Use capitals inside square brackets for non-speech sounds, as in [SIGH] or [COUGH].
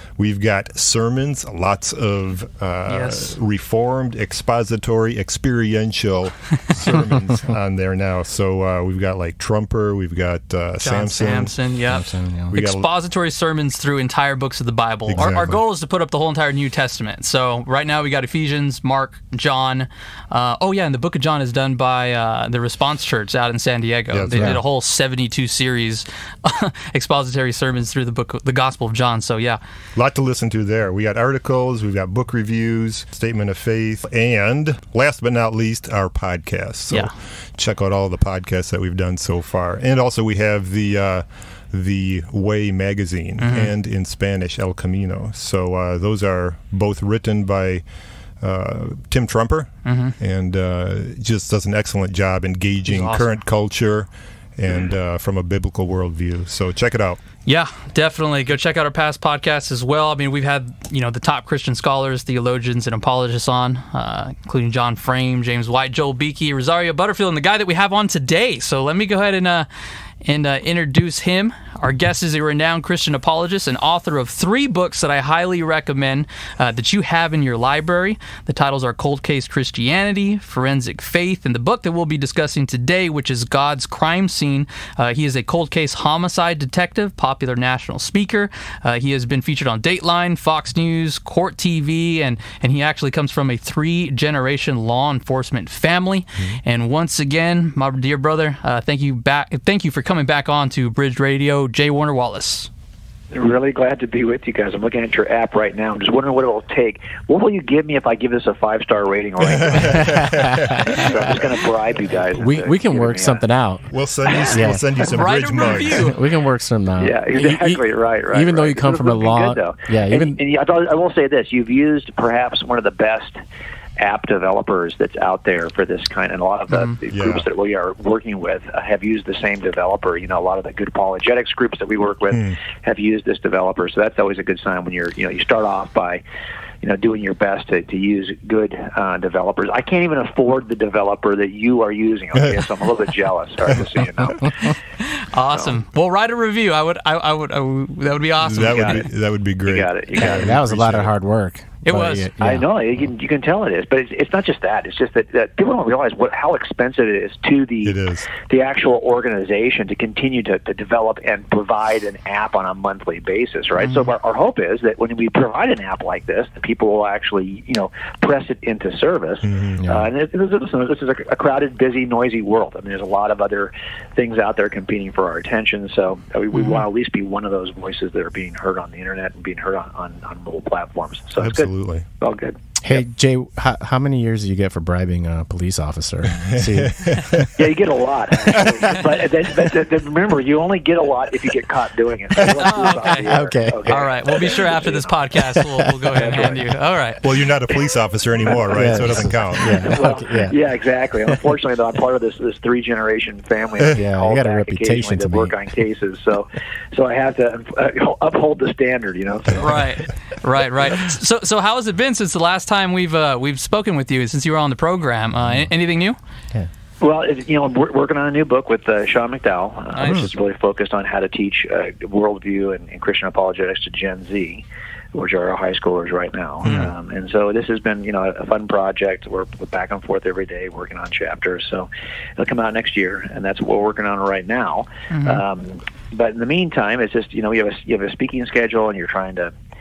We've got sermons, lots of uh, Yes. reformed, expository, experiential [LAUGHS] sermons on there now. So uh, we've got like Trumper, we've got uh, John Samson. Samson, yeah. Samson, yeah. We got Expository sermons through entire books of the Bible. Our, our goal is to put up the whole entire New Testament. So right now we got Ephesians, Mark, John. Uh, oh yeah, and the Book of John is done by uh, the Response Church out in San Diego. Yeah, they right. did a whole seventy-two series [LAUGHS] expository sermons through the book, the Gospel of John. So yeah, A lot to listen to there. We got articles, we've got book reviews, statement of faith, and last but not least, our podcast. So Yeah. check out all the podcasts that we've done so far. And also we have the uh, the Way magazine Mm-hmm. and in Spanish El Camino. So uh, those are both written by uh, Tim Trumper, Mm-hmm. and uh, just does an excellent job engaging awesome. current culture and uh, from a biblical worldview. So check it out. Yeah, definitely. Go check out our past podcasts as well. I mean, we've had you know the top Christian scholars, theologians, and apologists on, uh, including John Frame, James White, Joel Beeke, Rosario Butterfield, and the guy that we have on today. So let me go ahead and uh, and uh, introduce him. Our guest is a renowned Christian apologist and author of three books that I highly recommend uh, that you have in your library. The titles are Cold Case Christianity, Forensic Faith, and the book that we'll be discussing today, which is God's Crime Scene. Uh, he is a cold case homicide detective, popular national speaker. Uh, he has been featured on Dateline, Fox News, Court TV, and, and he actually comes from a three generation law enforcement family. Mm-hmm. And once again, my dear brother, uh, thank you back. Thank you for coming back on to Bridge Radio, J. Warner Wallace. Really glad to be with you guys. I'm looking at your app right now. I'm just wondering what it will take. What will you give me if I give this a five star rating? Right [LAUGHS] so I'm just going to bribe you guys. We we can work something out. We'll send you. Yeah. We'll send you some Write bridge mugs. [LAUGHS] we can work something uh, out. Yeah, you're exactly. right, right. Even right. though you come from a law, yeah. Even and, and I will say this: you've used perhaps one of the best app developers that's out there for this kind, and a lot of the, mm, the yeah. groups that we are working with uh, have used the same developer. You know, a lot of the good apologetics groups that we work with mm. have used this developer, so that's always a good sign when you're, you know, you start off by you know, doing your best to, to use good uh, developers. I can't even afford the developer that you are using. Okay, so I'm a little bit jealous. Right, just so you know. [LAUGHS] Awesome. So, well, write a review. I would. I, I, would, I would. That would be awesome. That would be. That would be great. You got it. You got it. That was a lot of hard work. It but, was. Yeah, I know. You can, you can tell it is, but it's, it's not just that. It's just that, that people don't realize what how expensive it is to the it is. the actual organization to continue to, to develop and provide an app on a monthly basis, right? Mm-hmm. So our, our hope is that when we provide an app like this, the people will actually you know press it into service. Mm-hmm, yeah. uh, and it, it, listen, this is a, a crowded, busy, noisy world. I mean, there's a lot of other things out there competing for our attention. So uh, we, we mm-hmm. want to at least be one of those voices that are being heard on the internet and being heard on on, on mobile platforms. So absolutely, it's good. All good. Hey yep. Jay, how, how, many years do you get for bribing a police officer? [LAUGHS] yeah, you get a lot. [LAUGHS] but, then, but then remember, you only get a lot if you get caught doing it. So oh, okay. okay. okay. All right. We'll be sure after this podcast we'll, we'll go ahead and hand you. All right. Well, you're not a police officer anymore, right? so it doesn't count. Yeah. Well, okay, yeah. yeah. exactly. Unfortunately, though, I'm part of this this three generation family. Yeah, I got a reputation to work on cases, so so I have to uh, uphold the standard. You know. So. Right. Right. Right. So so how has it been since the last time we've uh, we've spoken with you since you were on the program. Uh, anything new? Yeah. Well, you know, we're working on a new book with uh, Sean McDowell, uh, nice. which is really focused on how to teach uh, worldview and, and, Christian apologetics to Gen Z, which are our high schoolers right now. Mm-hmm. Um, and so this has been, you know, a fun project. We're, we're back and forth every day working on chapters. So it'll come out next year, and that's what we're working on right now. Mm-hmm. Um, but in the meantime, it's just, you know, you have a, you have a speaking schedule, and you're trying to